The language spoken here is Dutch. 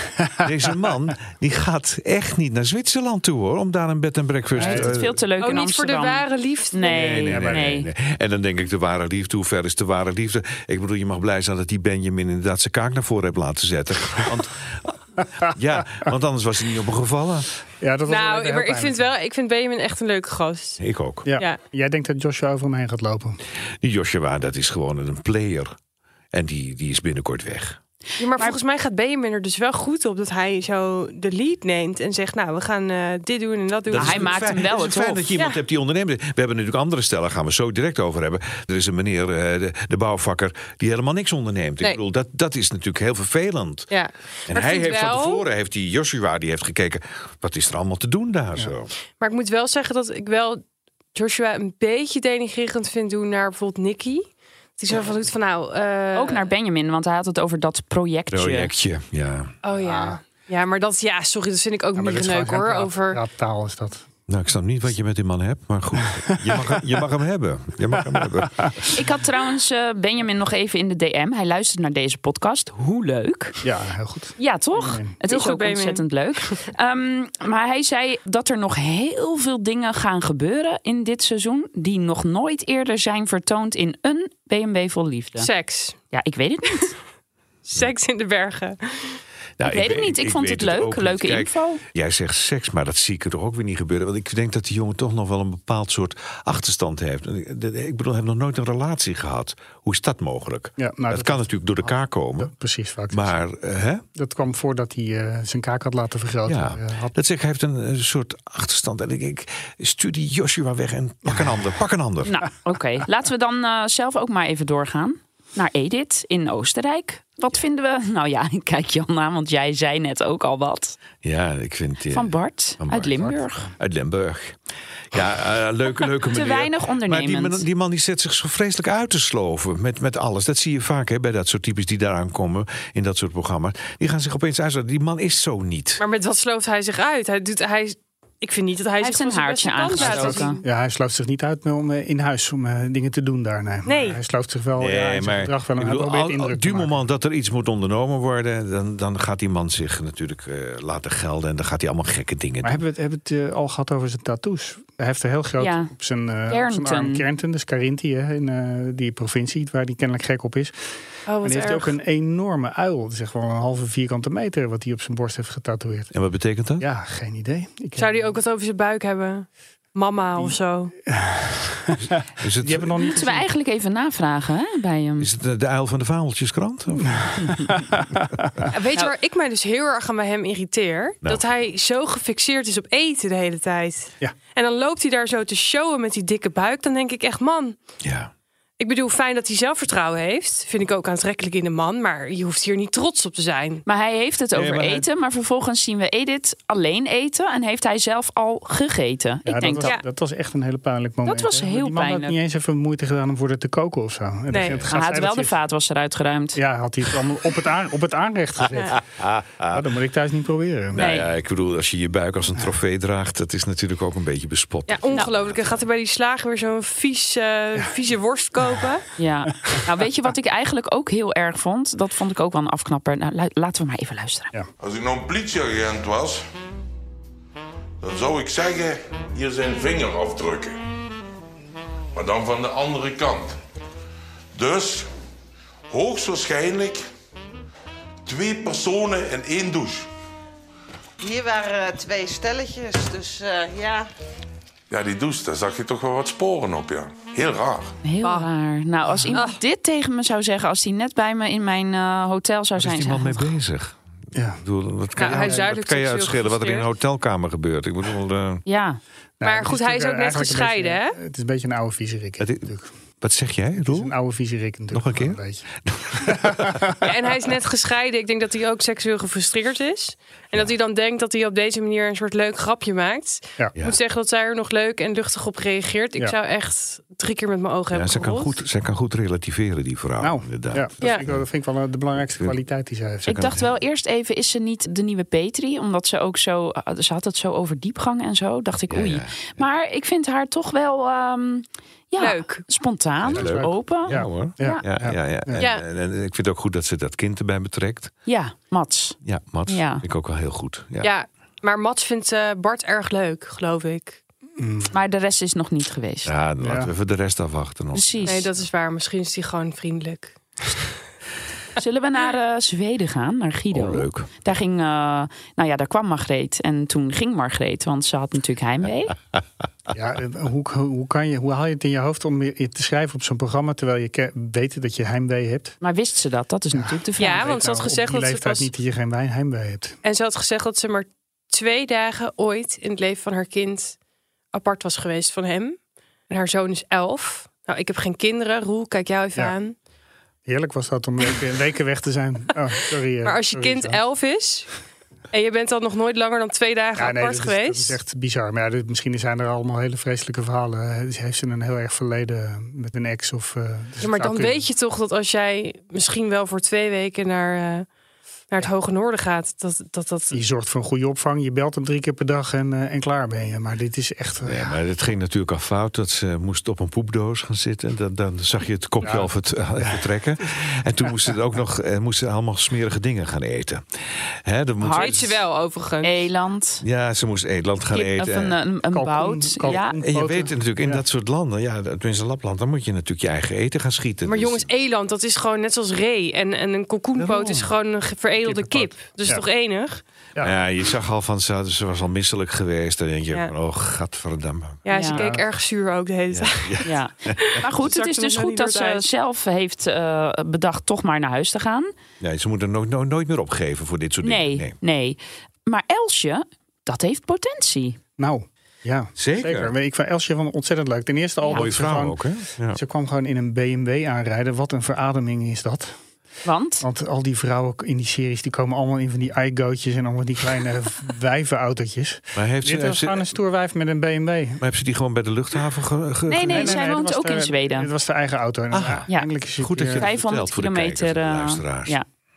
Deze man die gaat echt niet naar Zwitserland toe hoor, om daar een bed en breakfast Hij heeft het eh, veel te leuk Oh, in niet voor de Amsterdam. ware liefde. Nee, nee, nee. nee. En dan denk ik, de ware liefde, hoe ver is de ware liefde? Ik bedoel, je mag blij zijn dat die Benjamin inderdaad zijn kaak naar voren heeft laten zetten. Want, ja, want anders was hij niet op hem gevallen. Ja, dat was wel even Nou, heel maar ik pijnlijk. vind wel, ik vind Benjamin echt een leuke gast. Ik ook. Ja. Ja. Jij denkt dat Joshua over hem heen gaat lopen. Die Joshua, dat is gewoon een player. En die, die is binnenkort weg. Ja, maar, volgens mij gaat Benjamin er dus wel goed op dat hij zo de lead neemt en zegt, nou, we gaan eh, dit doen en dat doen. Dat is Nou, Hij maakt fijn. hem wel Het is het fijn hof. dat je iemand Ja. hebt die onderneemt. We hebben natuurlijk andere stellen, gaan we zo direct over hebben. Er is een meneer, eh, de, de bouwvakker, die helemaal niks onderneemt. Nee. Ik bedoel, dat, dat is natuurlijk heel vervelend. ja. En Maar ik hij vind heeft van wel- tevoren, heeft die Joshua, die heeft gekeken... wat is er allemaal te doen daar zo? Dus, Maar ik moet wel zeggen dat ik wel Joshua een beetje denigrerend vind doen naar bijvoorbeeld Nicky. Die zo van doet van nou. eh, Ook naar Benjamin, want hij had het over dat projectje. Projectje, ja. Oh ja. Ja, maar dat ja, sorry, dat vind ik ook Ah. Ja, niet maar dat is leuk gewoon nou hoor. zijn praat- Over praattaal is dat. Nou, ik snap niet wat je met die man hebt, maar goed. Je mag, hem- je mag hem hebben. Je mag hem hebben. Ik had trouwens eh, Benjamin nog even in de DM. Hij luistert naar deze podcast. Hoe leuk. Ja, heel goed. Ja, toch? Het Heel is goed, ook Benjamin. ontzettend leuk. Ehm, maar hij zei dat er nog heel veel dingen gaan gebeuren in dit seizoen... die nog nooit eerder zijn vertoond in een BMW Vol Liefde. Seks. Ja, ik weet het niet. Seks in de bergen. Nou, ik weet het niet. Ik, vond weet het leuk. ook niet. Leuke Kijk, info. Jij zegt seks, maar dat zie ik er ook weer niet gebeuren. Want ik denk dat die jongen toch nog wel een bepaald soort achterstand heeft. Ik bedoel, hij heeft nog nooit een relatie gehad. Hoe is dat mogelijk? Ja, nou, dat, dat- kan natuurlijk door de elkaar komen. Precies, vaak. Maar eh, hè? Dat kwam voordat hij eh, zijn kaak had laten vergroten. Ja, Eh, had dat zeg ik, hij heeft een, eh, soort achterstand. En ik, ik stuur die Joshua weg en pak een ander, pak een ander. Nou, oké. Laten we dan eh, zelf ook maar even doorgaan naar Edith in Oostenrijk. Wat vinden we? Nou ja, ik kijk Jan aan, want jij zei net ook al wat. Ja, ik vind... eh, Van Bart, Van uit Bart. Limburg. Uit Limburg. Ja, eh, leuke, leuke Te meneer. weinig ondernemend. Maar die, man- die man die zet zich zo vreselijk uit te sloven met, met alles. Dat zie je vaak hè, bij dat soort types die daaraan komen in dat soort programma's. Die gaan zich opeens uitsloven. Die man is zo niet. Maar met wat slooft hij zich uit? Hij doet, hij, ik vind niet dat hij, Hij zich heeft een van zijn beste haartje kant laat zien. aangestoken. Ja, hij sluit zich niet uit om eh, in huis om eh, dingen te doen daar. Nee, Maar Nee. hij sluit zich wel Oh ja, in zijn gedrag wel ik een bedoel, probeert al- al- indruk te die maken. moment dat er iets moet ondernomen worden, dan, dan gaat die man zich natuurlijk eh, laten gelden. En dan gaat hij allemaal gekke dingen Maar hebben we het, hebben we het eh, al gehad over zijn tattoos? Hij heeft er heel groot Ja. op zijn, eh op zijn Kärnten. arm Kärnten, dus Carinthi, hè, in eh, die provincie waar hij kennelijk gek op is. Oh, en wat hij heeft erg. ook een enorme uil, dat is echt wel een halve vierkante meter, wat hij op zijn borst heeft getatoeëerd. doen. En wat betekent dat? Ja, geen idee. Ik Zou hij ook wat over zijn buik hebben? Mama of zo. Is het, Die hebben nog niet Moeten we eigenlijk even navragen hè, bij hem. is het eh, de, de uil van de vameltjeskrant? Of? Weet je waar ik mij dus heel erg aan bij hem irriteer? Dat hij zo gefixeerd is op eten de hele tijd. Ja. En dan loopt hij daar zo te showen met die dikke buik. Dan denk ik echt, man. Ja. Ik bedoel, fijn dat hij zelfvertrouwen heeft. Vind ik ook aantrekkelijk in een man. Maar je hoeft hier niet trots op te zijn. Maar hij heeft het over maar hij- eten, maar vervolgens zien we Edith alleen eten en heeft hij zelf al gegeten. Ja, ik denk dat, dat. was, dat- dat was echt een hele pijnlijk moment. Dat was hè. heel die man had pijnlijk. niet eens even moeite gedaan om voor haar te koken of zo. En dan Nee. gaat Maar zij hij had wel dat de hij- vaat was eruit geruimd. Ja, had hij het allemaal op het, aan, op het aanrecht gezet. Nou, dat moet ik thuis niet proberen. Nou Nee. ja, ik bedoel, als je je buik als een trofee draagt, dat is natuurlijk ook een beetje bespot. Ja, ongelooflijk. Dan gaat hij bij die slager weer zo'n vies, eh, vieze worst kopen. Ja. Nou, weet je wat ik eigenlijk ook heel erg vond? Dat vond ik ook wel een afknapper. Nou, lu- laten we maar even luisteren. Als ik nou een politieagent was, dan zou ik zeggen: hier zijn vingerafdrukken. Maar dan van de andere kant. Dus hoogstwaarschijnlijk twee personen in één douche. Hier waren eh, twee stelletjes, dus ja. Ja, die douche, daar zag je toch wel wat sporen op, ja. Heel raar. Heel Ah. raar. Nou, als iemand dit tegen me zou zeggen, als hij net bij me in mijn eh, hotel zou Waar zijn. is die zou man ik mee gewoon- bezig? Ja. Ik bedoel, wat kan, Nou, hij is je, wat duidelijk kan je seksueel uitschelen wat er in een gefrustreerd. hotelkamer gebeurt? Ik bedoel, eh, Ja, Maar goed, hij is ook net gescheiden, hè? Het is een beetje een oude viezerik. Het is- natuurlijk. Het wat zeg jij, is Roel? een oude viezerik natuurlijk. Nog een wel keer? beetje. Ja, en hij is net gescheiden. Ik denk dat hij ook seksueel gefrustreerd is. En dat hij dan denkt dat hij op deze manier een soort leuk grapje maakt. Ja. Ik moet zeggen dat zij er nog leuk en luchtig op reageert. Ik Ja. zou echt drie keer met mijn ogen Ja, hebben ze kan, gerold. goed, ze kan goed relativeren, die vrouw. Nou, inderdaad. ja, dat, Ja. Vind ik wel, dat vind ik wel eh, de belangrijkste kwaliteit die zij heeft. ik dacht wel eerst even, is ze niet de nieuwe Petri? Omdat ze ook zo, eh, ze had het zo over diepgang en zo. Dacht ik, oei. ja, ja. Maar ik vind haar toch wel ehm, ja, Leuk. spontaan, Ja, leuk. open. Ja. Ja, hoor. Ja. Ja, ja, ja. En, Ja. en- en ik vind het ook goed dat ze dat kind erbij betrekt. Mats. Ja, Mats. Ja. Vind ik ook wel heel goed. Ja. Ja, maar Mats vindt eh, Bart erg leuk, geloof ik. Maar de rest is nog niet geweest. Ja, dan laten Ja. we even de rest afwachten. Nog. Precies. Nee, dat is waar. Misschien is hij gewoon vriendelijk. Zullen we naar eh, Zweden gaan, naar Guido? Oh, leuk. Daar ging, eh, nou ja, daar kwam Margreet en toen ging Margreet, want ze had natuurlijk heimwee. Ja, eh, hoe, hoe, kan je, hoe haal je het in je hoofd om je te schrijven op zo'n programma... terwijl je ke- weet dat je heimwee hebt? Maar wist ze dat? Dat is natuurlijk de vraag. Ja, want ze had Nou, gezegd op die dat ze leeftijd pas... niet dat je geen wijn heimwee hebt. En ze had gezegd dat ze maar twee dagen ooit in het leven van haar kind apart was geweest van hem. En haar zoon is elf. Nou, ik heb geen kinderen. Roel, kijk jou even Ja. aan. Heerlijk was dat om weken, weken weg te zijn. Oh, sorry. eh, Maar als je sorry, kind zo. elf is en je bent dan nog nooit langer dan twee dagen Ja, nee, dat apart is, geweest. dat is echt bizar. Maar ja, dit- misschien zijn er allemaal hele vreselijke verhalen. Dus Heeft ze een heel erg verleden met een ex? Of, eh, dus Ja, maar het zou dan kunnen. weet je toch dat als jij misschien wel voor twee weken naar, eh, naar het hoge noorden gaat. Dat, dat, dat... Je zorgt voor een goede opvang, je belt hem drie keer per dag en, eh, en klaar ben je. Maar dit is echt... eh, Ja, maar het ging natuurlijk al fout dat ze moest op een poepdoos gaan zitten. Dan, dan zag je het kopje Ja. al vert- eh, vertrekken. En toen moesten ze ook nog eh, moesten ze allemaal smerige dingen gaan eten. Hè, dan moet- Weet je wel, overigens. Eland. Ja, ze moest eetland gaan Kip- eten. of een, eh, een, een bout. Ja. En je weet het natuurlijk, in dat soort landen, ja, tenminste Lapland, dan moet je natuurlijk je eigen eten gaan schieten. Maar Dus- jongens, eland, dat is gewoon net zoals ree. En, en een kalkoenpoot is gewoon een ge- veredelde kip. Dus Ja. toch enig? ja. je zag al van, ze, had- ze was al misselijk geweest. Dan denk je, Ja. van, oh, gadverdamme. Ja, ze keek erg zuur ook de hele tijd. Ja. Maar goed, het Zakte is me dus zo goed niet dat door het ze ijs. zelf heeft eh, bedacht toch maar naar huis te gaan. Nee, ze moeten nooit, nooit, nooit meer opgeven voor dit soort Nee, dingen. nee, Maar Elsje, dat heeft potentie. Nou, ja. Zeker. Maar Ik vind Elsje van ontzettend leuk. Ten eerste al Oh, Ja. dat Mooie ze vrouw gewoon- ook, hè? Ja. Ze kwam gewoon in een BMW aanrijden. Wat een verademing is dat. Want? Want al die vrouwen in die series, die komen allemaal in van die iGoatjes en allemaal die kleine wijvenautootjes. Maar heeft ze, Dit heeft was ze, gewoon een stoer wijf met een BMW. maar heeft ze die gewoon bij de luchthaven ge, ge- Nee, nee, Nee, nee, zij nee, woont dat was ook in de- Zweden. Dit was de eigen auto. En ja, eindelijk is het Goed dat weer- je dat 500 vertelt voor de kilometer, kijkers en de eh, luisteraars. ja.